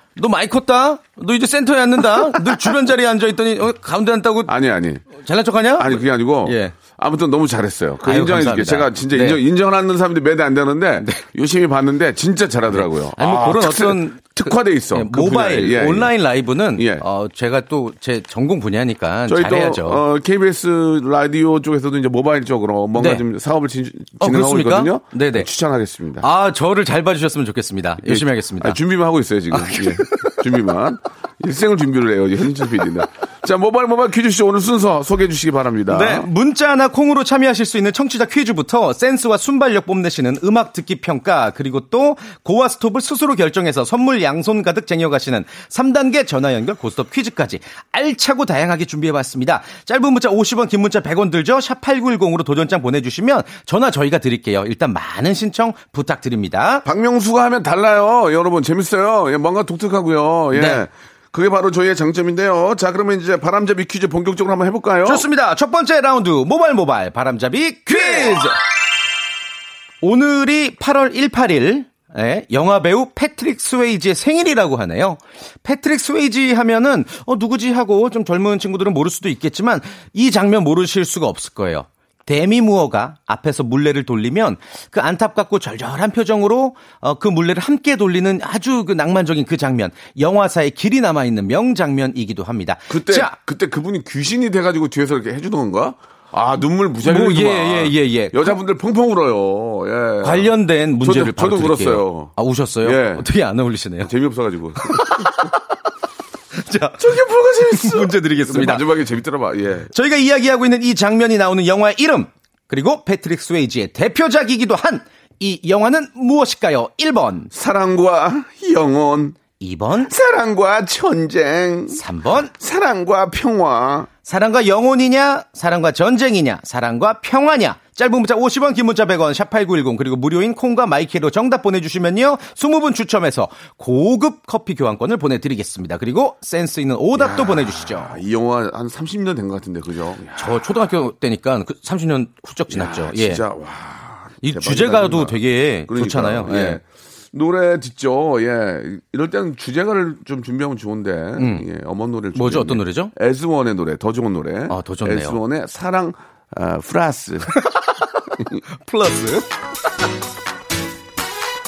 너 많이 컸다. 너 이제 센터에 앉는다. 너 주변 자리에 앉아 있더니 어, 가운데 앉다고 아니 아니. 잘난 척 하냐? 아니 그게 아니고 예. 아무튼 너무 잘했어요. 그 아유, 인정해 줄게. 감사합니다. 제가 진짜 네. 인정 인정하는 사람들이 매대 안 되는데 열심히 봤는데 진짜 잘하더라고요. 아니 뭐 아, 그런 특색- 어떤 특화돼 있어. 예, 그 모바일. 예, 예. 온라인 라이브는 예. 어, 제가 또 제 전공 분야니까 저희 잘해야죠. 또 어, KBS 라디오 쪽에서도 이제 모바일 쪽으로 뭔가 네. 좀 사업을 진, 어, 진행하고 그렇습니까? 있거든요. 네네. 추천하겠습니다. 아 저를 잘 봐주셨으면 좋겠습니다. 열심히 예. 하겠습니다. 아, 준비만 하고 있어요 지금. 예. 준비만. 일생을 준비를 해요. 현진 PD는. 자 모바일 모바일 퀴즈쇼 오늘 순서 소개해 주시기 바랍니다. 네, 문자나 콩으로 참여하실 수 있는 청취자 퀴즈부터 센스와 순발력 뽐내시는 음악 듣기 평가, 그리고 또 고와 스톱을 스스로 결정해서 선물 양손 가득 쟁여가시는 3단계 전화 연결 고스톱 퀴즈까지 알차고 다양하게 준비해 봤습니다. 짧은 문자 50원, 긴 문자 100원 들죠? 샵8910으로 도전장 보내주시면 전화 저희가 드릴게요. 일단 많은 신청 부탁드립니다. 박명수가 하면 달라요. 여러분 재밌어요. 예, 뭔가 독특하고요. 예. 네. 그게 바로 저희의 장점인데요. 자, 그러면 이제 바람잡이 퀴즈 본격적으로 한번 해볼까요? 좋습니다. 첫 번째 라운드 모발 모발 바람잡이 퀴즈. 오늘이 8월 18일. 예, 영화 배우 패트릭 스웨이지의 생일이라고 하네요. 패트릭 스웨이지 하면은 어 누구지 하고 좀 젊은 친구들은 모를 수도 있겠지만 이 장면 모르실 수가 없을 거예요. 데미 무어가 앞에서 물레를 돌리면 그 안타깝고 절절한 표정으로 어, 그 물레를 함께 돌리는 아주 그 낭만적인 그 장면 영화사에 길이 남아 있는 명장면이기도 합니다. 그때 자, 그때 그분이 귀신이 돼가지고 뒤에서 이렇게 해주는 건가? 아 눈물 무지하게 뭐. 예, 예, 예, 예. 여자분들 펑펑 울어요. 예. 관련된 문제를 저도- 저도 드릴게요. 울었어요. 아 우셨어요? 예. 어떻게 안 어울리시네요. 재미없어가지고. 자, 저게 뭐가 재밌어? 문제 드리겠습니다. 마지막에 재밌더라봐. 예. 저희가 이야기하고 있는 이 장면이 나오는 영화의 이름 그리고 패트릭 스웨이지의 대표작이기도 한 이 영화는 무엇일까요? 1번, 사랑과 영혼, 2번, 사랑과 전쟁, 3번. 사랑과 평화. 사랑과 영혼이냐, 사랑과 전쟁이냐, 사랑과 평화냐. 짧은 문자 50원, 긴 문자 100원, 샵8910, 그리고 무료인 콩과 마이키로 정답 보내주시면요. 20분 추첨해서 고급 커피 교환권을 보내드리겠습니다. 그리고 센스 있는 오답도 보내주시죠. 아, 이 영화 한 30년 된 것 같은데 그죠? 야, 저 초등학교 때니까 그 30년 훌쩍 지났죠. 야, 예. 진짜 와. 이 주제가도 정말. 되게 그러니까요. 좋잖아요. 예. 예. 노래 듣죠. 예. 이럴 때는 주제가를 좀 준비하면 좋은데. 예. 어머니 노래를 음. 뭐죠? 어떤 노래죠? 에스원의 노래. 더 좋은 노래. 아, 더 좋네요. 에스원의 사랑 아, 플러스. 플러스.